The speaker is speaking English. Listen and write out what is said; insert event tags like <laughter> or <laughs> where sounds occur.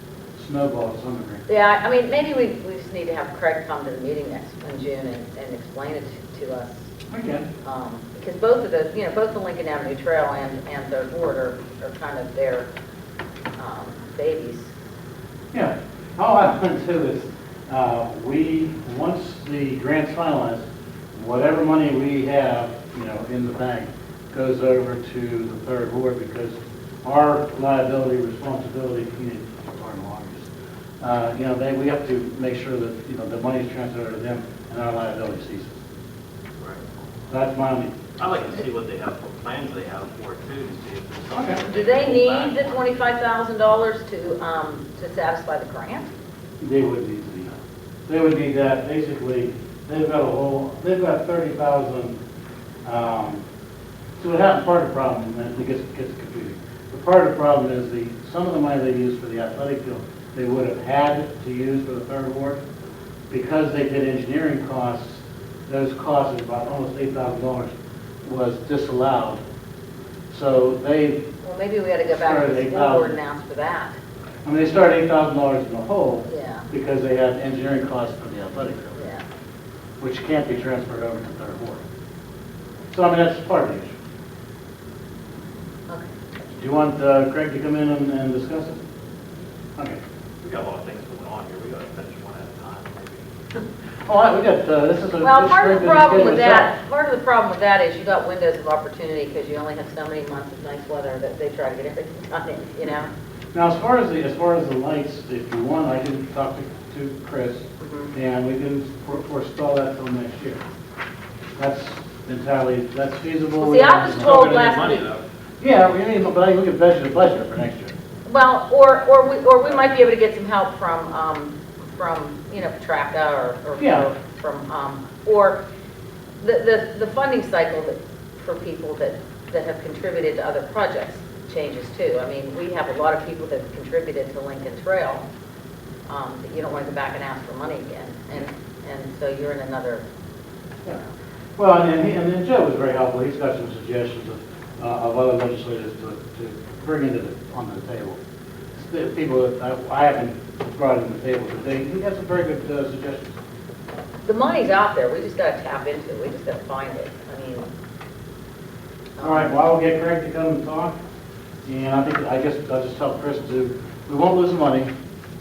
snowballed some degree. Yeah, I I mean, maybe we, we just need to have Craig come to the meeting next, in June and, and explain it to- to us. Okay. um, Because both of those, you know, both the Lincoln Avenue Trail and, and Third Ward are, are kind of their um, babies. Yeah, all I want to do is, uh, we, once the grant's finalized, whatever money we have, you know, in the bank goes over to the third ward because our liability, responsibility, community, pardon, lawyers, uh, you know, they, we have to make sure that, you know, the money's transferred to them and our liability ceases. That's my only, I'd like to see what they have, what plans they have for it too, to see if there's something. Okay. that Do they can hold need the back on. twenty-five thousand dollars to, um, to satisfy the grant? they would need to be, they would need that, basically, they've got a whole, they've got thirty thousand, um, so it has part of the problem, and it gets, gets confusing. But part of the problem is the, some of the money they used for the athletic field, they would have had to use for the third ward. Because they did engineering costs, those costs of about almost eight thousand dollars was disallowed. So they Well, maybe we ought to go back to the Sorry, school um, board and ask for that, I mean, they started eight thousand dollars in the hole. Yeah. Because they had engineering costs for the athletic field, yeah. which can't be transferred over to third ward. So I mean, that's part of the issue. Okay. Do you want uh, Craig to come in and, and discuss it? Okay. We got a lot of things going on here, we gotta finish one at a time, maybe. All right, we got, uh, this is a. Well, this part of Craig the didn't problem give us with that, part of the problem with that is you got windows of opportunity because you only have so many months of nice weather that they try to get everything <laughs> done in, you know? Now, as far as the, as far as the lights, if you want, I can talk to, to Chris, Mhm. and we can for- forestall that till next year. That's entirely, that's feasible. Well, see, I was and- told We're gonna need last money, week, though. Yeah, we need, but I look at budget, budget for next year. well, or, or we, or we might be able to get some help from, um, from, you know, Patraca or, or Yeah. or from, um, or the, the, the funding cycle that, for people that, that have contributed to other projects changes too. I mean, we have a lot of people that have contributed to Lincoln Trail, um, that you don't want to go back and ask for money again. And, and so you're in another, Yeah. Well, and then, he- and then Joe was very helpful, he's got some suggestions of, uh, of other legislators to, to bring into the, onto the table. The People that I I haven't brought into the table today, he has some very good uh, suggestions. the money's out there, we just gotta tap into it, we just gotta find it, I mean. All right, well, I'll get Craig to come and talk, and I think, I guess, I'll just tell Chris to, we won't lose money,